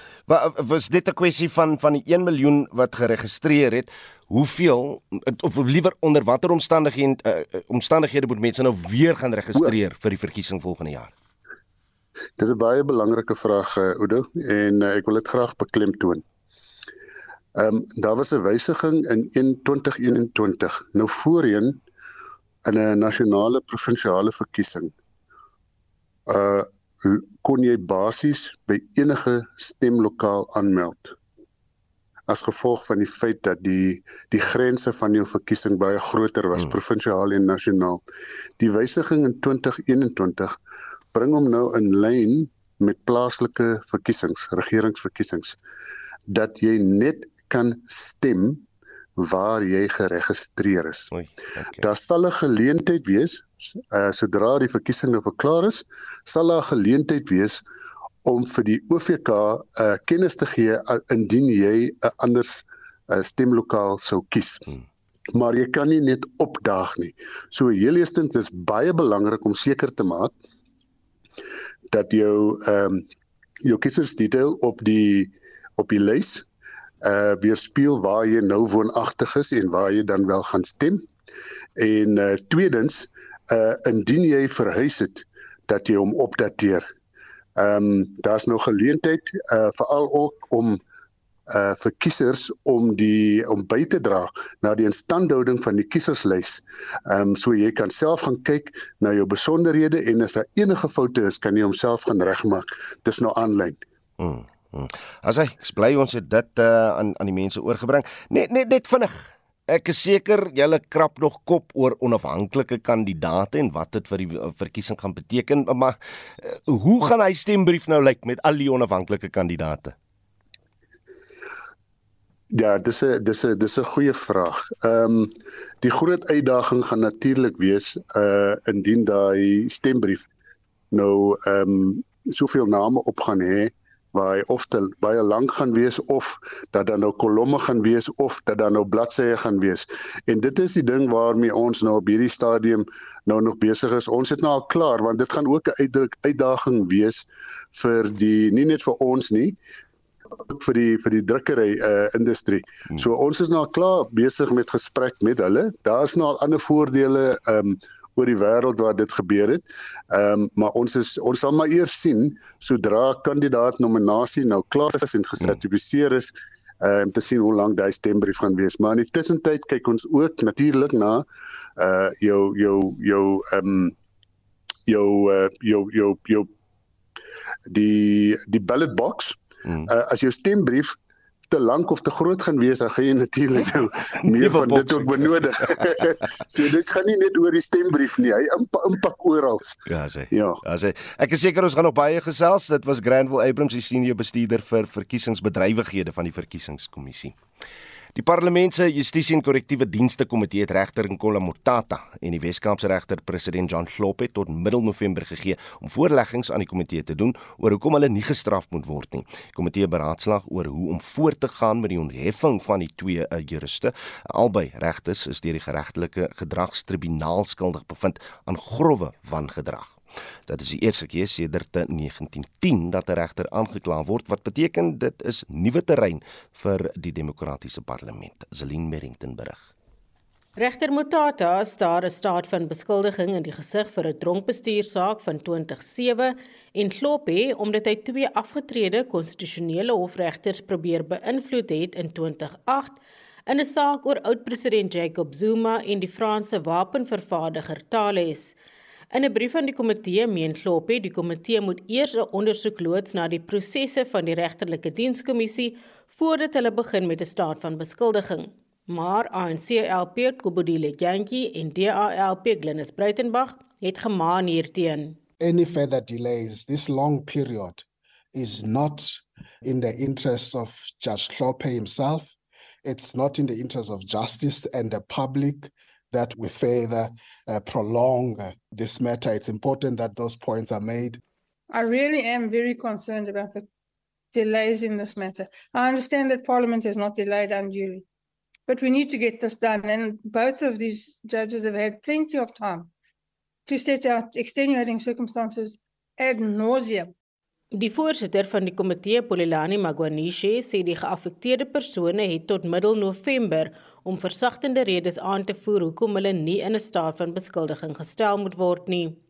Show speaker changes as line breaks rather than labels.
Was dit 'n kwessie van van die 1 miljoen wat geregistreer het? hoeveel of liewer onder watter omstandighede uh, omstandighede moet mense nou weer gaan registreer vir die verkiesing volgende jaar?
Dis 'n baie belangrike vraag uh, Oudo en uh, ek wil dit graag beklemtoon. Ehm um, daar was 'n wysiging in 2021 nou voorheen in 'n nasionale provinsiale verkiesing. Uh kon jy basies by enige stemlokaal aanmeld as gevolg van die feit dat die die grense van jou verkiesing baie groter was hmm. provinsiaal en nasionaal. Die wysiging in 2021 bring hom nou in lyn met plaaslike verkiesings, regeringsverkiesings dat jy net kan stem waar jy geregistreer is. Oei, okay. Daar sal 'n geleentheid wees uh, sodra die verkiesing nou verklaar is, sal daar 'n geleentheid wees om vir die OVK 'n uh, kennis te gee uh, indien jy 'n uh, anders uh, stemlokaal sou kies. Hmm. Maar jy kan nie net opdaag nie. So heel eerstens is baie belangrik om seker te maak dat jou ehm um, jou kiesersdetail op die op die lys uh weerspieël waar jy nou woonagtig is en waar jy dan wel gaan stem. En uh tweedens uh indien jy verhuis het dat jy hom opdateer. Ehm um, daar's nog geleentheid uh veral ook om uh vir kiesers om die om by te dra na die instandhouding van die kieserslys. Ehm um, so jy kan self gaan kyk na jou besonderhede en as daar enige foute is, kan jy homself gaan regmaak. Dis nou aanlyn.
Hmm. Hmm. As ek bly ons het dit uh, aan aan die mense oorgebring. Net net net vinnig. Ek is seker julle krap nog kop oor onafhanklike kandidaate en wat dit vir die eh, verkiesing gaan beteken, maar uh, hoe gaan hy stembrief nou lyk met al die onafhanklike kandidaate?
Ja, dis 'n dis 'n dis 'n goeie vraag. Ehm um, die groot uitdaging gaan natuurlik wees uh indien daai stembrief nou ehm um, soveel name op gaan hê waar hy of te baie lank gaan wees of dat dan nou kolomme gaan wees of dat dan nou bladsye gaan wees. En dit is die ding waarmee ons nou op hierdie stadium nou nog besig is. Ons het nou al klaar want dit gaan ook 'n uitdruk uitdaging wees vir die nie net vir ons nie vir die vir die drukkery uh industrie. Hmm. So ons is nou klaar besig met gesprek met hulle. Daar's nou al ander voordele um oor die wêreld waar dit gebeur het. Ehm um, maar ons is ons sal maar eers sien sodra kandidaat nominasie nou klaar is en gesertifiseer is uh, om te sien hoe lank daai stembrief gaan wees. Maar in die tussentyd kyk ons ook natuurlik na uh jou jou jou ehm um, jou uh, jou jou jou die die ballot box. Hmm. Uh, as jou stembrief te lank of te groot gaan wees, dan gaan jy natuurlik nou meer van dit ook benodig. so dit gaan nie net oor die stembrief nie, hy impak oral.
Ja, sê. Ja. Ja, sê. Ek is seker ons gaan nog baie gesels. Dit was Granville Abrams, die senior bestuurder vir verkiesingsbedrywighede van die verkiesingskommissie. Die Parlement se Justisie en Korrektiewe Dienste Komitee het regter Nkola Motata en die Wes-Kaapse regter president John Slope tot middel November gegee om voorleggings aan die komitee te doen oor hoekom hulle nie gestraf moet word nie. Die komitee beraadslaag oor hoe om voort te gaan met die ontheffing van die twee uh, juriste. Albei regters is deur die geregtelike gedragstribunaal skuldig bevind aan grouwe wangedrag. Dit is die eerste keer sedert 1910 dat 'n regter aangekla word wat beteken dit is nuwe terrein vir die demokratiese parlement. Zelin Merrington berig.
Regter Motata staar 'n staat van beskuldiging in die gesig vir 'n dronkbestuursaak van 2007 en klop hê omdat hy twee afgetrede konstitusionele hofregters probeer beïnvloed het in 2008 in 'n saak oor oud-president Jacob Zuma en die Franse wapenvervaardiger Thales. In 'n brief aan die komitee meen Kloppie die komitee moet eers 'n ondersoek loods na die prosesse van die regterlike dienskommissie voordat hulle begin met 'n staat van beskuldiging. Maar ANCLP Kobodile Jantjie en DALP Glenis Breitenberg het gemaan hierteen.
Any further delays this long period is not in the interest of Judge Kloppe himself. It's not in the interest of justice and the public that we further uh, prolong uh, this matter. It's important that those points are made.
I really am very concerned about the delays in this matter. I understand that Parliament has not delayed unduly, but we need to get this done. And both of these judges have had plenty of time to set out extenuating circumstances ad nauseum.
Die voorsitter van die komitee, Polilani Magwanishe, sê die geaffekteerde persone het tot middel November om versagtende redes aan te voer hoekom hulle nie in 'n staat van beskuldiging gestel moet word nie.